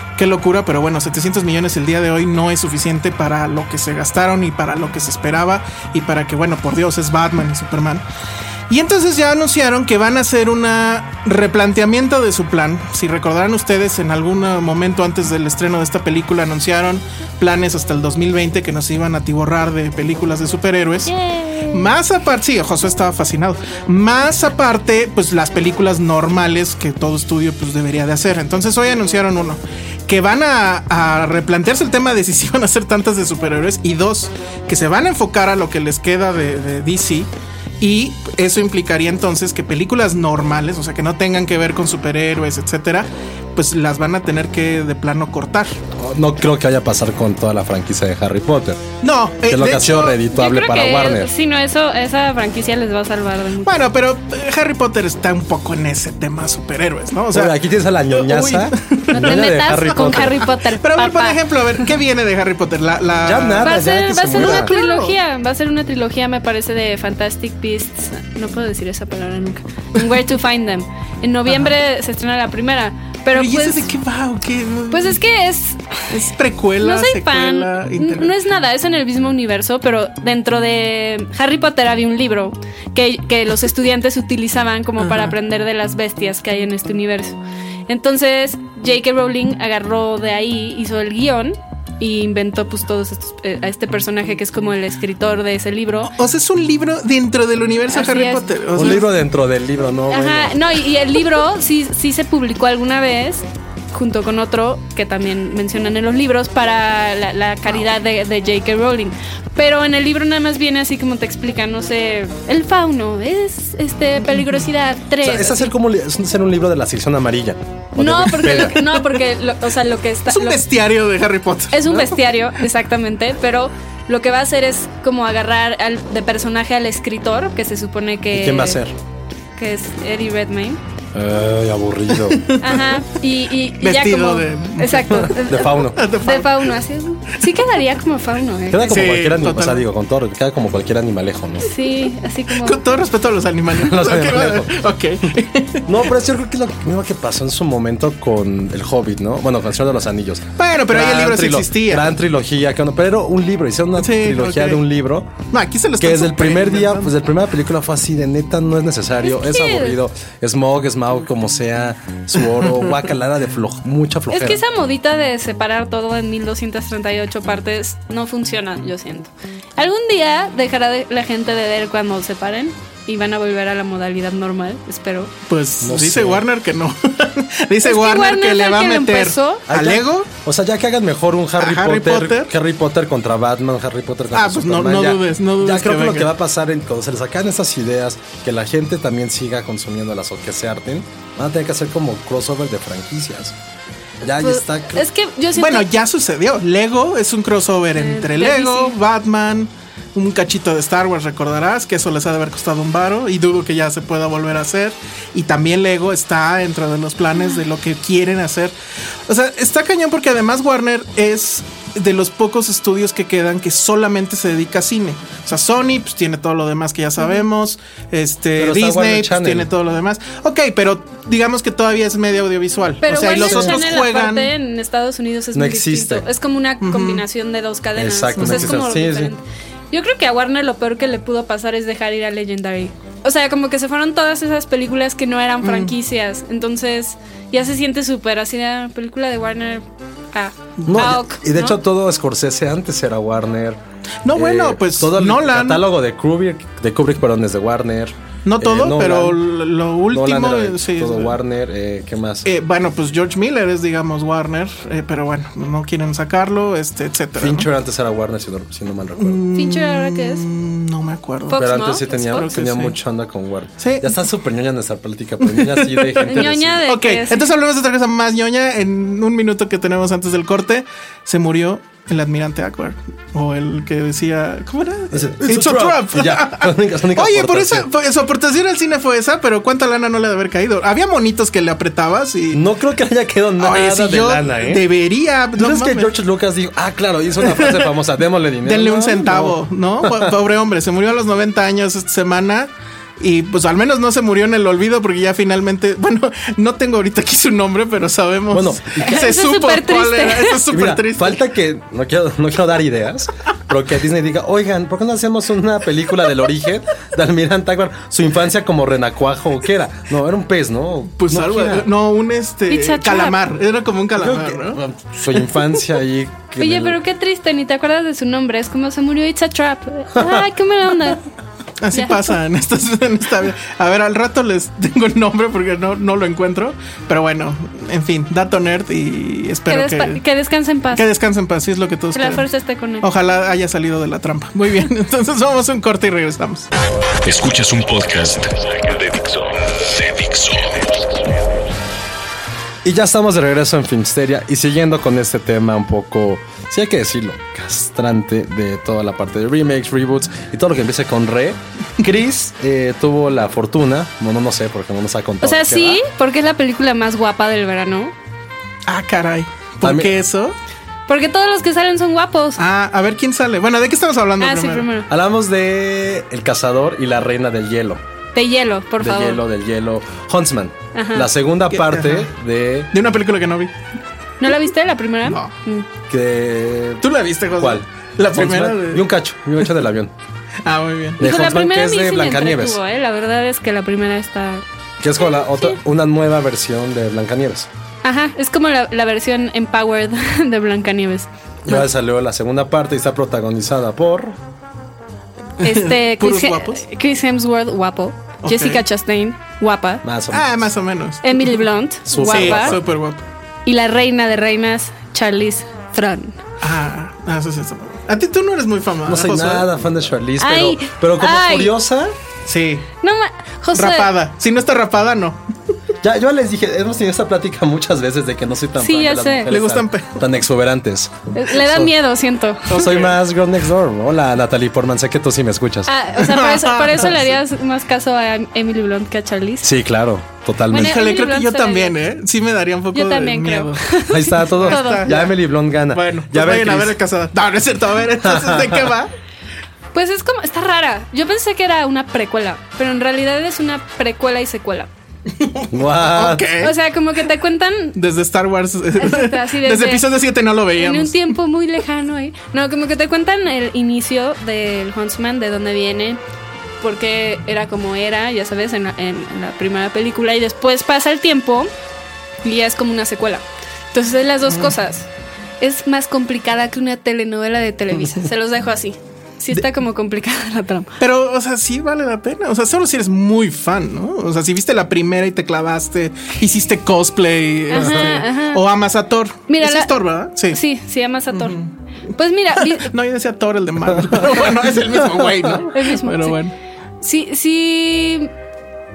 Qué locura, pero bueno, 700 millones el día de hoy no es suficiente para lo que se gastaron y para lo que se esperaba y para que, bueno, por Dios, es Batman y Superman. Y entonces ya anunciaron que van a hacer un replanteamiento de su plan. Si recordarán ustedes, en algún momento antes del estreno de esta película anunciaron planes hasta el 2020 que nos iban a tiborrar de películas de superhéroes. Más aparte, sí, Josué estaba fascinado. Más aparte, pues las películas normales que todo estudio pues debería de hacer. Entonces hoy anunciaron uno, que van a, a replantearse el tema de si sí van a hacer tantas de superhéroes y dos, que se van a enfocar a lo que les queda de, de DC. Y eso implicaría entonces que películas normales, o sea, que no tengan que ver con superhéroes, etcétera, pues las van a tener que de plano cortar. No, no creo que vaya a pasar con toda la franquicia de Harry Potter. No, Que eh, es lo de que ha sido hecho- redituable para Warner. Si no, eso, esa franquicia les va a salvar de mucho. Bueno, pero eh, Harry Potter está un poco en ese tema superhéroes, ¿no? O sea, Oye, aquí tienes a la ñoñaza. no te ñoña de metas Harry con Potter. Harry Potter. pero a ver, por papá. ejemplo, a ver, ¿qué viene de Harry Potter? La, la- Ya nada. Va ya a que ser, va a se ser muera. una trilogía, va a ser una trilogía, me parece, de Fantastic Beasts. No puedo decir esa palabra nunca. En Where to Find Them. En noviembre se estrena la primera. Pero Pero ¿y pues, ese de qué va o qué? pues es que es es precuela, No soy fan. secuela, inter- N- No es nada, es en el mismo universo, pero dentro de Harry Potter había un libro que, que los estudiantes utilizaban como para aprender de las bestias que hay en este universo. Entonces, J.K. Rowling agarró de ahí, hizo el guión y inventó pues todos estos, eh, a este personaje que es como el escritor de ese libro. O sea, es un libro dentro del universo Así de Harry es. Potter. o Un sea, libro dentro del libro, ¿no? Ajá, no, y, y el libro sí, sí se publicó alguna vez junto con otro que también mencionan en los libros para la, la caridad de, de J.K. Rowling. Pero en el libro nada más viene así como te explican, no sé, el fauno es este peligrosidad 3. O sea, es hacer como li- es hacer un libro de la sección amarilla. O de no, porque Wikipedia. lo, que- no, porque lo- o sea, lo que está Es un lo- bestiario de Harry Potter. es un bestiario, exactamente, pero lo que va a hacer es como agarrar al, de personaje al escritor, que se supone que ¿Y quién va a ser? que es Eddie Redmayne. Eh, Ay, aburrido. Ajá. Y, y- y ya Vestido como. de- Exacto. De fauno. De fauno, así es. Sí quedaría como fauno, ¿eh? Queda como Sí, cualquier animal, o sea, total. digo, con todo, queda como cualquier animalejo, ¿no? Sí, así como. Con todo respeto a los animales. Los Ok, animales. ok. No, pero yo creo que es lo mismo que pasó en su momento con El Hobbit, ¿no? Bueno, con El Señor de los Anillos. Bueno, pero ahí el libro sí trilo- existía. Gran trilogía, que no- pero era un libro, hicieron una Sí, trilogía ok. de un libro. No, aquí se lo Que están desde el primer día, superinventando. pues desde la primera película fue así, de neta no es necesario, es, Es que- aburrido, es smog, es mau, como sea, su oro, guacalada de floj, mucha Es flojera. que esa modita de separar todo en 1238 partes no funciona, yo siento. Algún día dejará de- la gente de ver cuando separen y van a volver a la modalidad normal, espero. Pues No dice sé. Warner que no. dice Es que Warner, que Warner le fue va a el que lo meter empezó. Ay, al ya- ego. O sea, ya que hagan mejor un Harry, ¿A Harry Potter, Potter? Harry Potter contra Batman, Harry Potter contra Ah, pues no- Superman, no ya- dudes, no dudes Ya creo que que, lo venga. que va a pasar en cuando se le sacan esas ideas, que la gente también siga consumiéndolas o que se harten, van a tener que hacer como crossover de franquicias. Ya ahí Pues, está. creo- Es que yo siento. Bueno, ya sucedió. Lego es un crossover Eh, entre de Lego, DC. Batman, un cachito de Star Wars, recordarás, que eso les ha de haber costado un varo y dudo que ya se pueda volver a hacer. Y también Lego está dentro de los planes de lo que quieren hacer. O sea, está cañón porque además Warner es de los pocos estudios que quedan que solamente se dedica a cine. O sea, Sony pues tiene todo lo demás que ya sabemos, este Pero está Warner Disney pues, Channel. tiene todo lo demás. Ok, pero digamos que todavía es medio audiovisual. Pero o sea, y Warner los otros Channel, juegan aparte, en Estados Unidos es No muy existe. distinto. Es como una combinación de dos cadenas. Exacto, O sea, es exacto. como Sí, sí. diferente. Yo creo que a Warner lo peor que le pudo pasar es dejar ir a Legendary. O sea, como que se fueron todas esas películas que no eran franquicias. Entonces, ya se siente súper así la película de Warner. Ah, No, ah, ok, y de ¿no? hecho todo Scorsese antes era Warner. Eh, No, bueno, pues, todo el Nolan. catálogo de Kubrick, de Kubrick, perdón, es de Warner. Eh, No todo, Nolan. pero lo- lo Nolan último, era de eh, sí, todo es- Warner, eh, ¿qué más? eh, bueno, pues George Miller es, digamos, Warner, eh, pero bueno, no quieren sacarlo, este, etcétera. ¿no? Fincher antes era Warner, si no, si no mal recuerdo. Fincher ahora que es. Mm, No me acuerdo. Fox. Pero ¿no? antes sí tenía, Creo que tenía sí. mucha onda con Warner. Sí. Ya está súper ñoña nuestra plática, pero ñoña así de gente. de Ñoña cine. de Ok, que es- entonces hablemos de otra cosa más ñoña. En un minuto que tenemos antes del corte, se murió el admirante Ackbar. O el que decía, ¿cómo era? Dice, "It's a trap". Y ya, la única- la única Oye, por aportación. eso por- su aportación al cine fue esa, pero ¿cuánta lana no le ha de haber caído? Había monitos que le apretabas y... No creo que haya quedado nada Oye, si de yo lana, ¿eh? debería... ¿Tú no crees que mames. George Lucas dijo, ah, claro, hizo una frase famosa, démosle dinero? Denle No, un centavo, ¿no? Po- Pobre hombre, se murió a los 90 años esta semana. Y pues al menos no se murió en el olvido porque ya finalmente, bueno, no tengo ahorita aquí su nombre, pero sabemos. Bueno, se Eso es supo súper cuál era. triste. Eso es Y súper mira, triste. Falta que, no quiero, no quiero dar ideas, Pero que Disney diga, oigan, ¿por qué no hacemos una película del origen de Almirante Akbar? Su infancia como renacuajo, ¿o ¿qué era? No, era un pez, ¿no? Pues No, algo. ¿qué era? No, un este. Pizza trap. calamar. Era como un Creo calamar, que- ¿no? Su infancia ahí. que Oye, me- pero qué triste, ni te acuerdas de su nombre. Es como se murió It's a Trap. Ay, qué mala onda. Así Ya. pasa en, estas- en esta vida. A ver, al rato les tengo el nombre porque no, no lo encuentro. Pero bueno, en fin, dato nerd y Que, espero que, despa- que descanse en paz. que descanse en paz. sí es lo que todos Que la queremos. fuerza esté con él. Ojalá haya salido de la trampa. Muy bien, entonces vamos a un corte y regresamos. Escuchas un podcast de Dixo. De Dixo. Y ya estamos de regreso en Filmsteria y siguiendo con este tema un poco, sí hay que decirlo, castrante de toda la parte de remakes, reboots y todo lo que empiece con re. Chris eh, tuvo la fortuna, bueno, no sé porque no nos ha contado. O sea, qué sí, edad. porque es la película más guapa del verano. Ah, caray. ¿Por También- qué eso? Porque todos los que salen son guapos. Ah, Ah, a ver quién sale. Bueno, ¿de qué estamos hablando sí, primero? primero. Hablamos de El Cazador y la Reina del Hielo. De hielo, por del favor. hielo, del hielo. Huntsman. Ajá. La segunda ¿Qué? parte Ajá. de, De una película que no vi. ¿No la viste la primera? No. Mm. que- ¿Tú la viste, José? ¿Cuál? La Huntsman. primera de- Y un cacho, y un cacho del avión. Ah, muy bien. De Hijo, la Huntsman, primera que a es mí de sí me Blancanieves. entretuvo, ¿eh? La verdad es que la primera está... Que es como la otra, una nueva versión de Blancanieves. Ajá, es como la, la versión empowered de Blancanieves. Y ahora salió la segunda parte y está protagonizada por. Este, ¿Puros Chris, He- guapos? Chris Hemsworth, guapo. Ok. Jessica Chastain, guapa. Más o menos. Ah, más o menos. Emily Blunt, Súper guapa. Sí, súper guapo. Y la reina de reinas, Charlize Theron. Ah, ah, eso sí está guapo. A ti tú no eres muy famosa. No soy José. nada fan de Charlize, Ay, pero, pero como ay. curiosa, Sí. No, ma- José. Rapada. Si no está rapada, no. ya yo les dije, hemos tenido esta plática muchas veces de que no soy tan Sí, fan ya de las sé. mujeres Le gustan tan, pe- tan exuberantes. Le da So- miedo, siento. Soy más Girl Next Door. Hola, Natalie Portman, sé que tú sí me escuchas. Ah, o sea, por eso, por eso le harías más caso a Emily Blunt que a Charlize. Sí, claro, totalmente. Híjole, Emily creo que Blunt yo se la también, ¿eh? Sí me daría un poco Yo de también creo. miedo. Ahí está todo. Todo. Ya Emily Blunt gana. Bueno, pues ya ven, vayan a Chris. ver el casado. No, no es cierto. A ver, entonces, ¿de qué va? Pues es como, está rara. Yo pensé que era una precuela, pero en realidad es una precuela y secuela. What? Ok. O sea, como que te cuentan Desde Star Wars. así desde, desde- episodio 7 no lo en un veíamos. tiempo muy lejano ahí. No, como que te cuentan el inicio del Huntsman, de dónde viene, por qué era como era, ya sabes, en la, en- en la primera película. Y después pasa el tiempo y ya es como una secuela. Entonces es las dos cosas. Es más complicada que una telenovela de Televisa. Se los dejo así. Sí está como complicada la trama. Pero, o sea, sí vale la pena. O sea, solo si eres muy fan, ¿no? O sea, si viste la primera y te clavaste, hiciste cosplay Ajá, este, ajá. o amas a Thor. Mira, Ese la- es Thor, ¿verdad? Sí. Sí, se llama Sator. Pues mira, vi- No, yo decía Thor, el de Marvel. Pero bueno, es el mismo güey, ¿no? El mismo, Pero sí. bueno. Sí, sí.